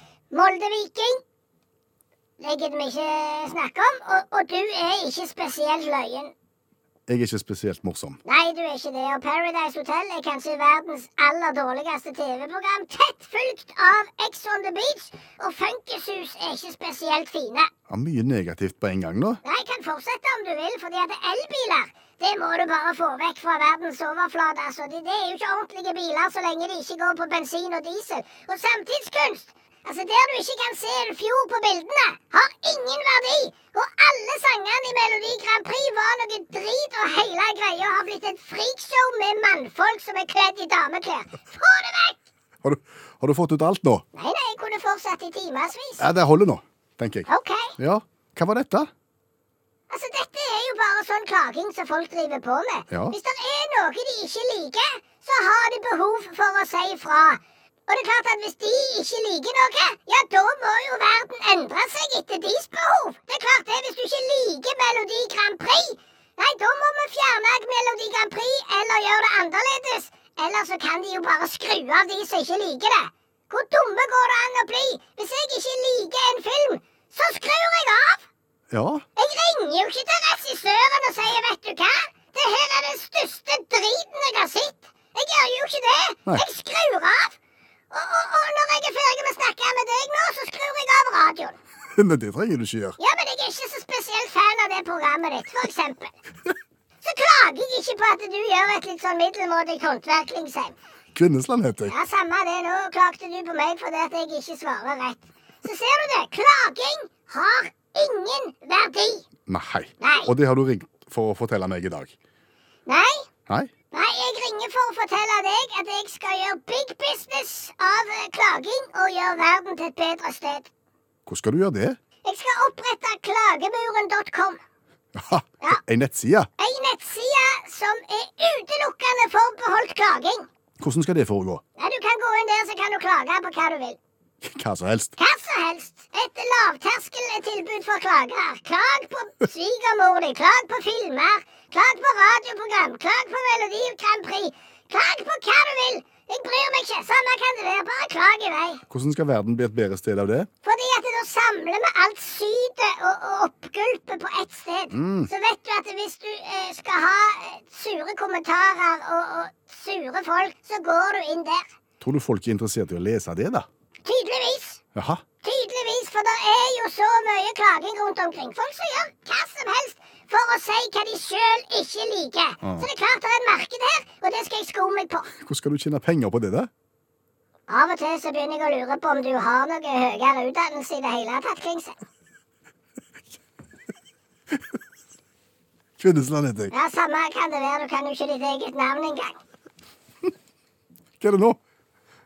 Molde-Viking. Det gidder vi ikke snakke om. Og, og du er ikke spesielt løyen. Jeg er ikke spesielt morsom. Nei, du er ikke det. Og Paradise Hotel er kanskje verdens aller dårligste TV-program. Tett fulgt av Ex on the Beach. Og Funkesus er ikke spesielt fine. Ja, mye negativt på en gang nå. Nei, jeg kan fortsette om du vil, fordi at elbiler det må du bare få vekk fra verdens overflate. altså. Det, det er jo ikke ordentlige biler så lenge de ikke går på bensin og diesel. Og samtidskunst, altså der du ikke kan se en fjord på bildene, har ingen verdi. Og alle sangene i Melodi Grand Prix var noe drit, og hele greia har blitt et freakshow med mannfolk som er kledd i dameklær. Få det vekk! Har du, har du fått ut alt nå? Nei, nei, jeg kunne fortsatt i timevis. Ja, Det holder nå, tenker jeg. OK. Ja, Hva var dette? Altså, Dette er jo bare sånn klaging som folk driver på med. Ja. Hvis det er noe de ikke liker, så har de behov for å si ifra. Og det er klart at hvis de ikke liker noe, ja, da må jo verden endre seg etter deres behov. Det er klart det, Hvis du ikke liker Melodi Grand Prix, nei, da må vi fjerne Melodi Grand Prix eller gjøre det annerledes. Eller så kan de jo bare skru av de som ikke liker det. Hvor dumme går det an å bli? Hvis jeg ikke liker en film, så skrur jeg av! Ja, Jeg ringer jo ikke til regissøren og sier 'vet du hva', det her er den største driten jeg har sett. Jeg gjør jo ikke det. Nei. Jeg skrur av. Og, og, og når jeg er ferdig med å snakke med deg nå, så skrur jeg av radioen. men det trenger du ikke gjøre. Ja, men jeg er ikke så spesielt fan av det programmet ditt, for eksempel. Så klager jeg ikke på at du gjør et litt sånn middelmådig håndverk, Lingsheim. Kvinnesland heter jeg. Ja, samme det. Nå klagde du på meg fordi at jeg ikke svarer rett. Så ser du det. Klaging har ingen verdi. Nei. Nei. Og det har du ringt for å fortelle meg i dag. Nei. Nei? Nei, jeg ringer for å fortelle deg at jeg skal gjøre big business av eh, klaging og gjøre verden til et bedre sted. Hvordan skal du gjøre det? Jeg skal opprette klagemuren.com. Ja, Ei nettside? Ei nettside som er utelukkende forbeholdt klaging. Hvordan skal det foregå? Nei, du kan gå inn der, så kan du klage på hva du vil. Hva som helst. Hva som helst. Et lavterskeltilbud for klagere. Klag på svigermor di, klag på filmer, klag på radioprogram, klag på Melodi Grand Prix. Klag på hva du vil. Jeg bryr meg ikke. Samme kan det være. Bare klag i vei. Hvordan skal verden bli et bedre sted av det? Fordi at da samler vi alt sydet og, og oppgulpet på ett sted. Mm. Så vet du at hvis du eh, skal ha eh, sure kommentarer og, og sure folk, så går du inn der. Tror du folk er interessert i å lese det, da? Tydeligvis. Jaha. Tydeligvis, for det er jo så mye klaging rundt omkring. Folk som gjør hva som helst for å si hva de sjøl ikke liker. Ja. Så det er klart det er et marked her, og det skal jeg sko meg på. Hvordan skal du tjene penger på det, da? Av og til så begynner jeg å lure på om du har noe høyere utdannelse i det hele tatt, Klingsheim. Kvinnesland heter jeg. Ja, samme kan det være, du kan jo ikke ditt eget navn engang. Hva er det nå?